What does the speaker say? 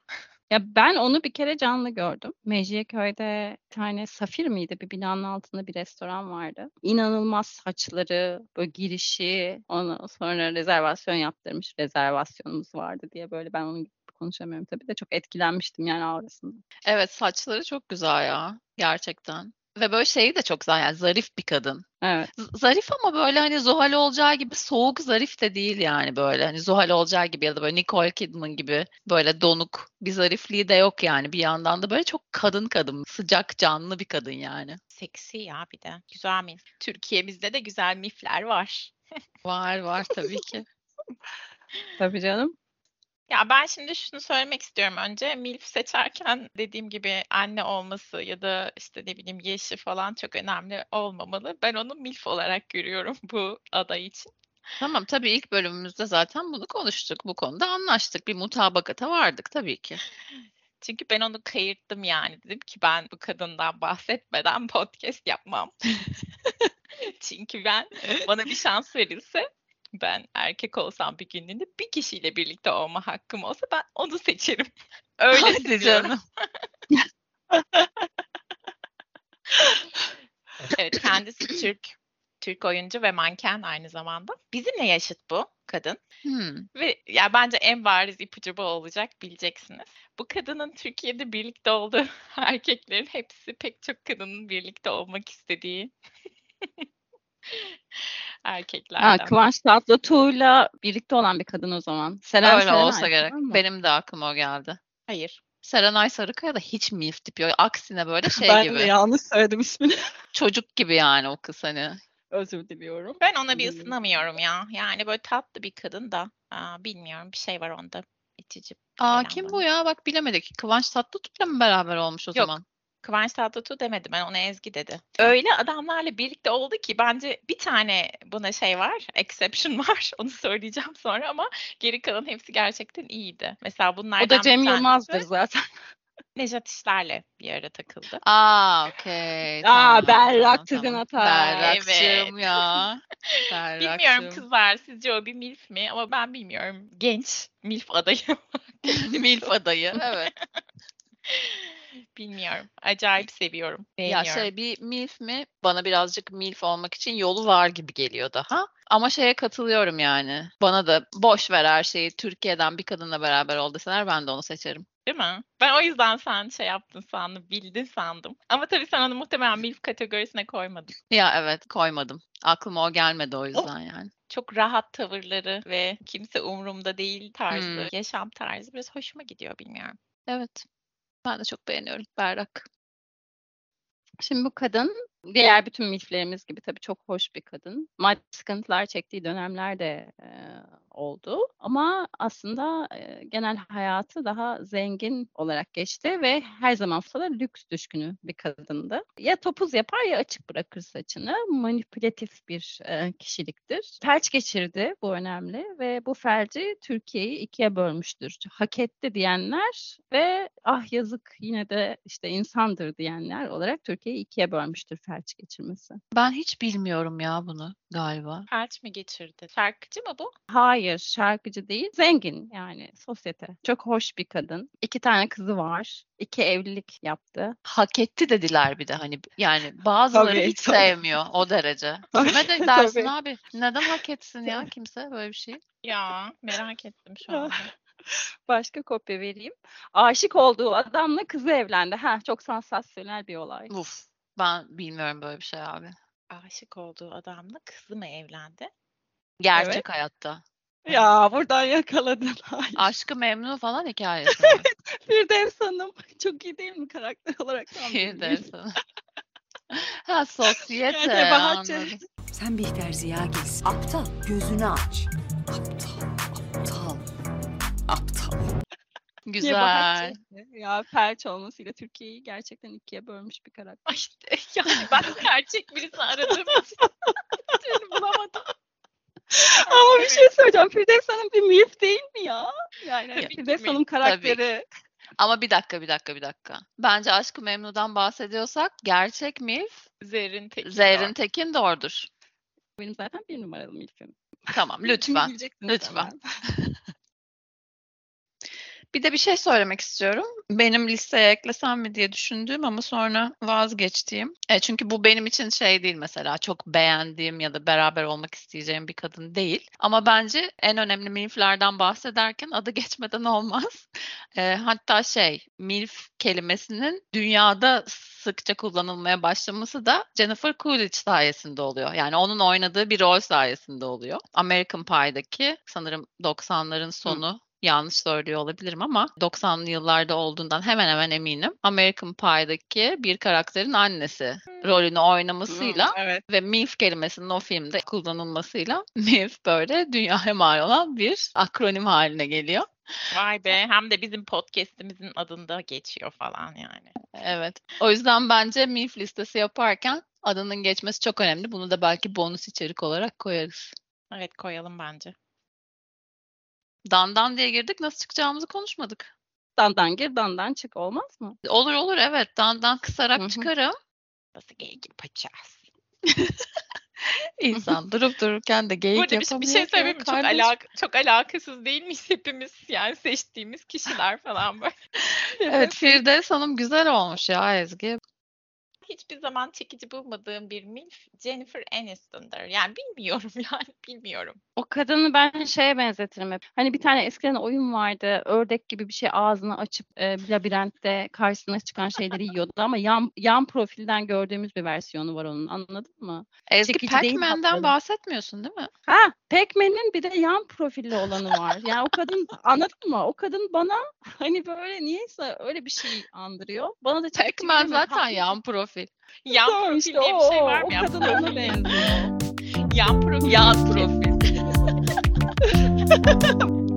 Ya ben onu bir kere canlı gördüm. Mecidiyeköy'de bir tane Safir miydi? Bir binanın altında bir restoran vardı. İnanılmaz saçları, böyle girişi. Ondan sonra rezervasyon yaptırmış. Rezervasyonumuz vardı diye böyle ben onun gibi konuşamıyorum tabii de çok etkilenmiştim yani aurasında. Evet saçları çok güzel ya. Gerçekten. Ve böyle şeyi de çok güzel yani zarif bir kadın. Evet. Z- Zarif ama böyle hani Zuhal Olcay gibi soğuk zarif de değil yani böyle. Hani Zuhal Olcay gibi ya da böyle Nicole Kidman gibi böyle donuk bir zarifliği de yok yani. Bir yandan da böyle çok kadın kadın, sıcak canlı bir kadın yani. Seksi ya bir de. Güzel mif. Türkiye'mizde de güzel mifler var. Var var tabii ki. Tabii canım. Ya ben şimdi şunu söylemek istiyorum önce. Milf seçerken dediğim gibi anne olması ya da işte ne bileyim yaşı falan çok önemli olmamalı. Ben onu milf olarak görüyorum bu aday için. Tamam tabii ilk bölümümüzde zaten bunu konuştuk. Bu konuda anlaştık. Bir mutabakata vardık tabii ki. Çünkü ben onu kayırttım yani. Dedim ki ben bu kadından bahsetmeden podcast yapmam. Çünkü ben bana bir şans verilse ben erkek olsam bir günlüğünde bir kişiyle birlikte olma hakkım olsa ben onu seçerim. Öyle Hadi diyorum. canım. Evet kendisi Türk. Türk oyuncu ve manken aynı zamanda. Bizimle yaşıt bu kadın. Hmm. Ve ya bence en bariz ipucu bu olacak bileceksiniz. Bu kadının Türkiye'de birlikte olduğu erkeklerin hepsi pek çok kadının birlikte olmak istediği Ha, erkeklerden. Kıvanç Tatlıtuğ'la birlikte olan bir kadın o zaman. Seren Öyle Serenay, olsa gerek. tamam mı? Benim de aklıma o geldi. Hayır. Serenay Sarıkaya da hiç milf tipi yok. Aksine böyle şey ben gibi. de yanlış söyledim ismini. Çocuk gibi yani o kız hani. Özür diliyorum. Ben ona bir Bilmiyorum. ısınamıyorum ya. Yani böyle tatlı bir kadın da. Aa, bilmiyorum bir şey var onda. İçici. Aa Gelen kim bana. bu ya? Bak bilemedik. Kıvanç Tatlıtuğ'la mı beraber olmuş o Yok. zaman? Kıvanç Tatlıtuğ demedi ben ona Ezgi dedi. Öyle adamlarla birlikte oldu ki bence bir tane buna şey var, exception var. Onu söyleyeceğim sonra ama geri kalan hepsi gerçekten iyiydi. Mesela bunlardan O da bir Cem tanesi Yılmaz'dır zaten. Nejat İşler'le bir ara takıldı. Aa okey. Aa, Berrak Sezen Aksu. Berrakçığım ya. Berrakçığım. Bilmiyorum kızlar sizce o bir milf mi ama ben bilmiyorum. Genç milf adayı. Milf adayı evet. bilmiyorum. Acayip seviyorum. ya Beğeniyorum. şey bir milf mi? Bana birazcık milf olmak için yolu var gibi geliyor daha. Ama şeye katılıyorum yani. Bana da boş ver her şeyi. Türkiye'den bir kadınla beraber ol deseler ben de onu seçerim. Değil mi? Ben o yüzden sen şey yaptın sandım, bildin sandım. Ama tabii sen onu muhtemelen milf kategorisine koymadın. Ya evet koymadım. Aklıma o gelmedi o yüzden yani. çok rahat tavırları ve kimse umurumda değil tarzı, Hmm. yaşam tarzı biraz hoşuma gidiyor bilmiyorum. Evet. Ben de çok beğeniyorum Berrak. Şimdi bu kadın diğer bütün milflerimiz gibi tabii çok hoş bir kadın. Maddi sıkıntılar çektiği dönemler de e, oldu. Ama aslında e, genel hayatı daha zengin olarak geçti ve her zaman fazla lüks düşkünü bir kadındı. Ya topuz yapar ya açık bırakır saçını. Manipülatif bir e, kişiliktir. Felç geçirdi bu önemli ve bu felci Türkiye'yi ikiye bölmüştür. Hak etti diyenler ve ah yazık yine de işte insandır diyenler olarak Türkiye'yi ikiye bölmüştür felç geçirmesi. Ben hiç bilmiyorum ya bunu galiba. Felç mi geçirdi? Şarkıcı mı bu? Hayır, şarkıcı değil, zengin yani sosyete. Çok hoş bir kadın. İki tane kızı var. İki evlilik yaptı. Hak etti dediler bir de hani yani bazıları Tabii, hiç tabii. sevmiyor o derece. Kime de Tabii. dersin abi? Neden hak etsin ya kimse böyle bir şey? Ya merak ettim şu Ya. an. Başka kopya vereyim. Aşık olduğu adamla kızı evlendi. Ha çok sansasyonel bir olay. Uf. Ben bilmiyorum böyle bir şey abi. Aşık olduğu adamla kızı mı evlendi? Gerçek hayatta. Ya buradan yakaladın. Hayır. Aşkı memnun falan hikayesi var. Firdevs Hanım. Çok iyi değil mi karakter olarak? Tam bilmiyorum. Firdevs Hanım. ha sosyete Yani Bahçe. anladım. Sen Bihter Ziya Gilsin. Aptal. Gözünü aç. Aptal. Aptal. Aptal. Niye Bahçe? Güzel. Ya felç olmasıyla Türkiye'yi gerçekten ikiye bölmüş bir karakter. Ay işte yani ben gerçek birisini aradığım için türlü bulamadım. Ama bir şey söyleyeceğim. Firdevs Hanım bir mif değil mi ya? Yani Tabii ki Firdevs mif, Hanım karakteri. Ama bir dakika bir dakika bir dakika. Bence Aşkı Memnu'dan bahsediyorsak gerçek MILF Zerrin Tekin. Zerrin Tekin doğrudur. Benim zaten bir numaralı milfim. Tamam lütfen. Bileceksiniz lütfen. hemen. Bir de bir şey söylemek istiyorum. Benim listeye eklesem mi diye düşündüğüm ama sonra vazgeçtiğim. E, çünkü bu benim için şey değil mesela çok beğendiğim ya da beraber olmak isteyeceğim bir kadın değil. Ama bence en önemli milflerden bahsederken adı geçmeden olmaz. E, hatta şey milf kelimesinin dünyada sıkça kullanılmaya başlaması da Jennifer Coolidge sayesinde oluyor. Yani onun oynadığı bir rol sayesinde oluyor. American Pie'daki sanırım 90'ların sonu yanlış söylüyor olabilirim ama 90'lı yıllarda olduğundan hemen hemen eminim. American Pie'daki bir karakterin annesi rolünü oynamasıyla Hmm. Evet. ve MILF kelimesinin o filmde kullanılmasıyla MILF böyle dünyaya mal olan bir akronim haline geliyor. Vay be hem de bizim podcast'imizin adında geçiyor falan yani. Evet. O yüzden bence MILF listesi yaparken adının geçmesi çok önemli. Bunu da belki bonus içerik olarak koyarız. Evet koyalım bence. Dandan diye girdik. Nasıl çıkacağımızı konuşmadık. Dandan gir dandan çık olmaz mı? Olur olur evet. Dandan kısarak Hı hı. çıkarım. Nasıl geyik yapacağız? İnsan durup dururken de geyik Burada bir, şey- yapamıyor. bir şey ki söyleyeyim mi? Çok, kardeşim. alak çok alakasız değil miyiz hepimiz? Yani seçtiğimiz kişiler falan böyle. Evet Firdevs Hanım güzel olmuş ya Ezgi. Hiçbir zaman çekici bulmadığım bir milf Jennifer Aniston'dır. Yani bilmiyorum yani bilmiyorum. O kadını ben şeye benzetirim hep. Hani bir tane eskiden oyun vardı. Ördek gibi bir şey ağzını açıp e, bir labirentte karşısına çıkan şeyleri yiyordu ama yan yan profilden gördüğümüz bir versiyonu var onun. Anladın mı? Ezgi Çekici değil Pac-Man'den tatlı. bahsetmiyorsun değil mi? Ha, Pac-Man'in bir de yan profilli olanı var. Yani o kadın anladın mı? O kadın bana hani böyle niyeyse öyle bir şey andırıyor. Bana da çekici Pac-Man gelmiyor. zaten Haklı. yan profil. Yan Tamam profil işte diye bir şey o, var o mı? Yan kadın ona profil. şey. benziyor. Yan profil. Yan profil.